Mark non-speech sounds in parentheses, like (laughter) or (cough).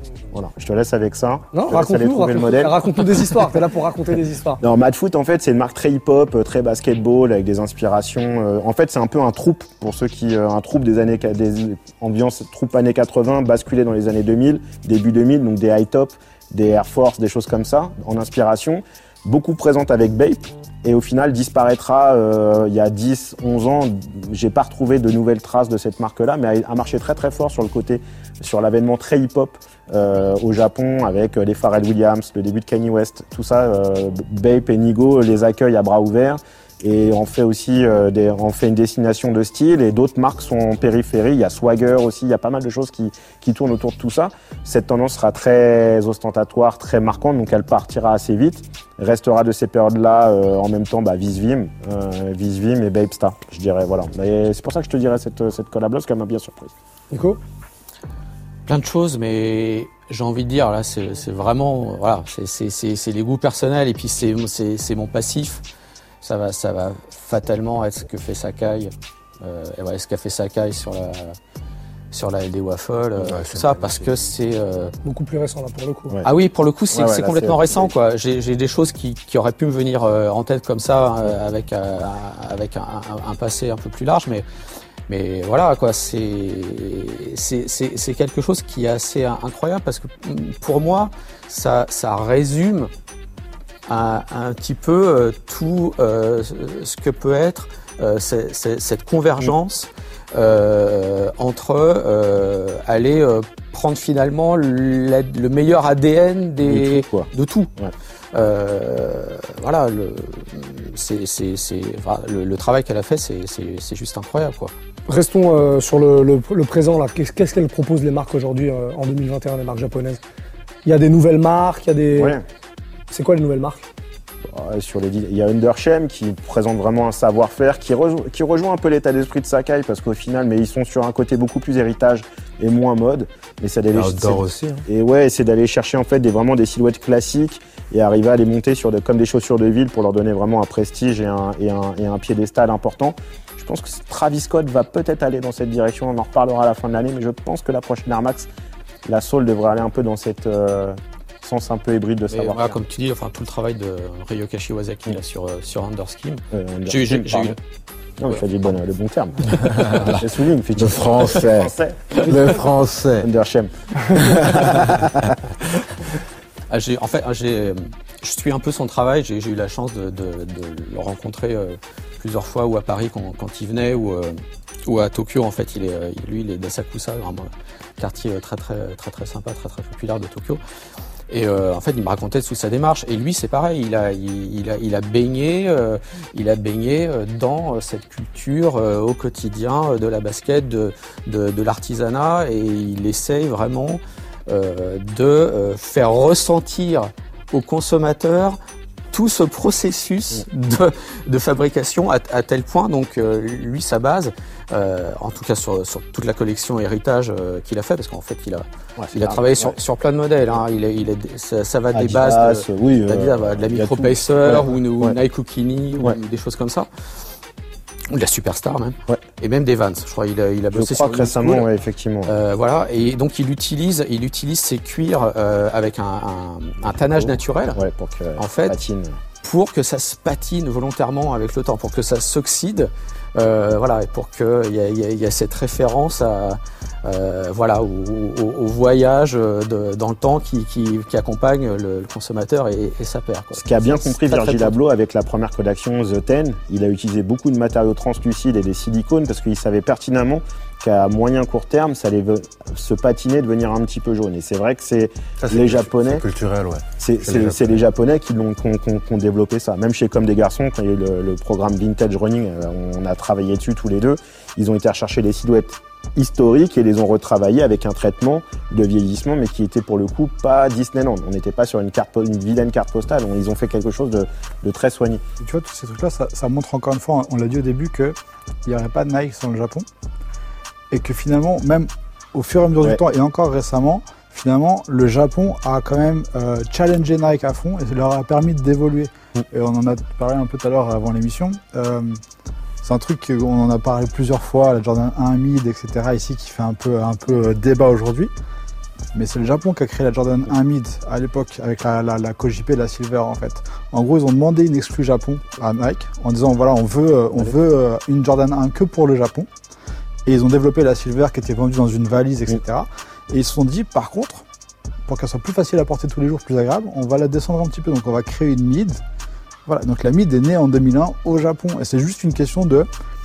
Voilà, je te laisse avec ça. Non, raconte-nous, raconte- des histoires. T'es là pour raconter des histoires. Non, Mad Foot, en fait, c'est une marque très hip-hop, euh, très basketball, avec des inspirations. euh, en fait, c'est un peu un troupe pour ceux qui, euh, un troupe des années, des ambiances troupe années 80, basculé dans les années 2000, début 2000, donc des high top, des Air Force, des choses comme ça, en inspiration. Beaucoup présente avec Bape. Et au final disparaîtra euh, il y a 10, 11 ans. J'ai pas retrouvé de nouvelles traces de cette marque-là, mais a, marché très très fort sur le côté, sur l'avènement très hip-hop euh, au Japon avec euh, les Pharrell Williams, le début de Kanye West, tout ça. Euh, Bape et Nigo les accueillent à bras ouverts et on fait aussi euh, des, on fait une destination de style et d'autres marques sont en périphérie. Il y a Swagger aussi, il y a pas mal de choses qui, qui tournent autour de tout ça. Cette tendance sera très ostentatoire, très marquante, donc elle partira assez vite. Restera de ces périodes-là euh, en même temps bah, Visvim, euh, Visvim et Babe Star, je dirais. Voilà. C'est pour ça que je te dirais cette, cette collab-là, parce qu'elle m'a bien surprise. Nico? Plein de choses, mais j'ai envie de dire, là, c'est vraiment, voilà, c'est- les goûts personnels et puis c'est mon passif. Ça va, ça va fatalement être ce que fait Sakai, euh, et ouais, ce qu'a fait Sakai sur la sur la LD Waffle, euh, Ouais, tout ça, parce que c'est euh, Beaucoup plus récent là pour le coup. Ouais. ah oui, pour le coup, c'est Ouais, complètement récent, quoi. J'ai j'ai des choses qui, qui auraient pu me venir euh, en tête comme ça, euh, avec euh, avec un, un- un passé un peu plus large, mais mais voilà, quoi. C'est c'est c'est c'est quelque chose qui est assez in- incroyable parce que pour moi, ça ça résume un, un petit peu euh, tout euh, ce que peut être euh, c'est- c'est- cette convergence euh, entre euh, aller euh, prendre finalement la- le meilleur ADN des, De tout, quoi. de tout. Ouais. Euh, voilà, le, c'est, c'est, c'est, enfin, le, le travail qu'elle a fait, c'est, c'est, c'est juste incroyable, quoi. Restons euh, sur le, le- le présent là. Qu'est-ce qu'est-ce qu'elles proposent les marques aujourd'hui euh, en 2021, les marques japonaises? Il y a des nouvelles marques, il y a des. Ouais. C'est quoi les nouvelles marques sur les, il y a Undershem qui présente vraiment un savoir-faire, qui, rejo- qui rejoint un peu l'état d'esprit de Sakai parce qu'au final, mais ils sont sur un côté beaucoup plus héritage et moins mode. Mais c'est d'aller c'est- aussi. hein. Et ouais, c'est d'aller chercher en fait des, vraiment des silhouettes classiques et arriver à les monter sur des, comme des chaussures de ville pour leur donner vraiment un prestige et un, et un, et un piédestal important. Je pense que Travis Scott va peut-être aller dans cette direction, on en reparlera à la fin de l'année, mais je pense que la prochaine Air Max, la Soul devrait aller un peu dans cette euh, sens un peu hybride de savoir. voilà, comme tu dis, enfin, tout le travail de Ryokashi Wazaki là, sur, euh, sur Underskim. J'ai- j'ai- j'ai eu- Non, mais tu as dit bon, le bon terme. (laughs) Je souligne, Le français. Français. Le français. Undershem. Ah, j'ai, en fait, ah, j'ai, je suis un peu son travail. J'ai, eu la chance de, de- de le rencontrer euh, plusieurs fois, ou à Paris quand, quand il venait, ou, euh, ou à Tokyo. En fait, il est, euh, lui, il est d'Asakusa, vraiment quartier très très très très sympa, très très populaire de Tokyo. Et euh, en fait, il me racontait toute sa démarche. Et lui, c'est pareil. Il a, il, a, il a baigné, euh, il a baigné dans cette culture euh, au quotidien de la basket, de, de, de l'artisanat, et il essaye vraiment de faire ressentir aux consommateurs tout ce processus de, de fabrication à, à tel point, donc euh, lui, sa base, euh, en tout cas sur, sur toute la collection héritage euh, qu'il a fait, parce qu'en fait, il a, Ouais, il a travaillé sur, sur plein de modèles. Hein. Il, est, il est, ça, ça va des bases de, oui, de la il y a Micro. Pacer Ouais. ou, Ouais. Nike ou des choses comme ça. Ou de la Superstar même. Ouais. Et même des Vans. Je crois il a, il a Je bossé crois sur que récemment, ouais, effectivement. Euh, voilà, et donc il utilise, il utilise ses cuirs euh, avec un, un, un tannage naturel Ouais, pour que En fait, patine. pour que ça se patine volontairement avec le temps, pour que ça s'oxyde Euh, voilà, et pour qu'il y, ait- il y il y ait cette référence à, euh, voilà, au, au- au voyage euh, de- dans le temps qui, qui, qui accompagne le, le consommateur et, et sa paire. quoi. Ce qu'a bien compris très, Virgil. Abloh avec la première collection The Ten, il a utilisé beaucoup de matériaux translucides et des silicones parce qu'il savait pertinemment qu'à moyen court terme, ça allait se patiner, devenir un petit peu jaune. Et c'est vrai que c'est Les Japonais. c'est culturel, ouais. c'est C'est c'est- les les Japonais qui l'ont qui ont, qui ont- qui ont développé ça. Même chez Comme des garçons, quand il y a eu le, le programme Vintage Running, euh, on a travaillé dessus tous les deux. Ils ont été rechercher les silhouettes historiques et les ont retravaillées avec un traitement de vieillissement, mais qui était pour le coup pas Disneyland. On n'était pas sur une carte, une vilaine carte postale. On- Ils ont fait quelque chose de, de très soigné. Et tu vois, tous ces trucs-là, ça, ça montre encore une fois, on l'a dit au début, qu'il n'y aurait pas de Nike sans le Japon. Et que finalement, même au fur et à mesure Ouais. du temps, et encore récemment, finalement, le Japon a quand même euh, challengé Nike à fond et ça leur a permis d'évoluer. Mm. Et on en a parlé un peu tout à l'heure avant l'émission. Euh, c'est un truc qu'on en a parlé plusieurs fois, la Jordan 1 mid, etc. ici, qui fait un peu, un peu euh, débat aujourd'hui. Mais c'est le Japon qui a créé la Jordan 1 mid à l'époque avec la, la, la Kojip et la Silver en fait. En gros, ils ont demandé une exclue Japon à Nike en disant voilà, on veut, euh, on veut euh, une Jordan 1 que pour le Japon. Et ils ont développé la Silver qui était vendue dans une valise, etc. Et ils se sont dit par contre, pour qu'elle soit plus facile à porter tous les jours, plus agréable, on va la descendre un petit peu. Donc on va créer une mid. Voilà, donc la mid est née en 2001 au Japon. Et c'est juste une question de